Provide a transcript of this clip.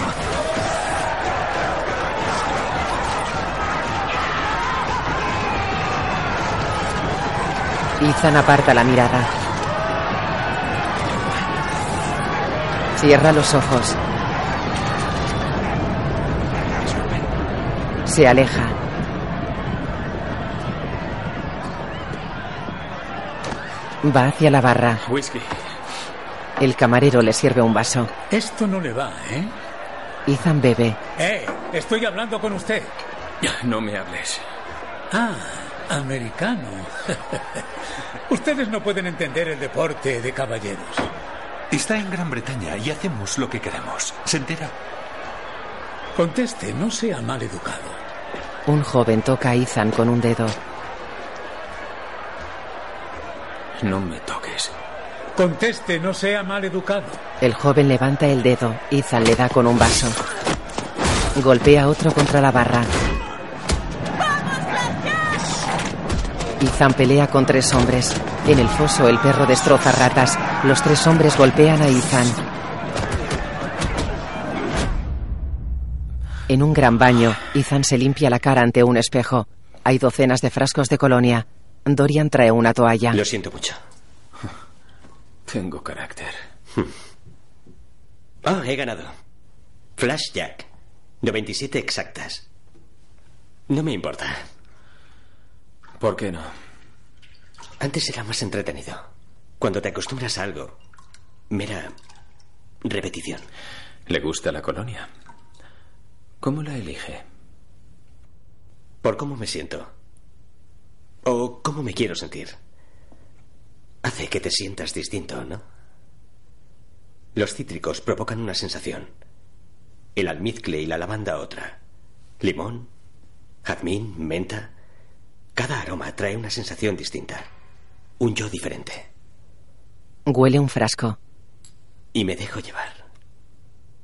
Ethan aparta la mirada. Cierra los ojos. Se aleja. Va hacia la barra. Whisky. El camarero le sirve un vaso. Esto no le va, ¿eh? Ethan bebe. ¡Eh! Estoy hablando con usted. No me hables. Ah, americano. Ustedes no pueden entender el deporte de caballeros. Está en Gran Bretaña y hacemos lo que queremos. ¿Se entera? Conteste, no sea mal educado. Un joven toca a Ethan con un dedo. No me toques. Conteste, no sea mal educado. El joven levanta el dedo. Ethan le da con un vaso. Golpea a otro contra la barra. Ethan pelea con tres hombres. En el foso el perro destroza ratas. Los tres hombres golpean a Ethan. En un gran baño, Ethan se limpia la cara ante un espejo. Hay docenas de frascos de colonia. Dorian trae una toalla. Lo siento mucho. Tengo carácter. Ah, he ganado. Flash Jack. 97 exactas. No me importa. ¿Por qué no? Antes era más entretenido. Cuando te acostumbras a algo, mera repetición. ¿Le gusta la colonia? ¿Cómo la elige? Por cómo me siento. O cómo me quiero sentir. Hace que te sientas distinto, ¿no? Los cítricos provocan una sensación. El almizcle y la lavanda otra. Limón, jazmín, menta. Cada aroma trae una sensación distinta. Un yo diferente. Huele un frasco. Y me dejo llevar.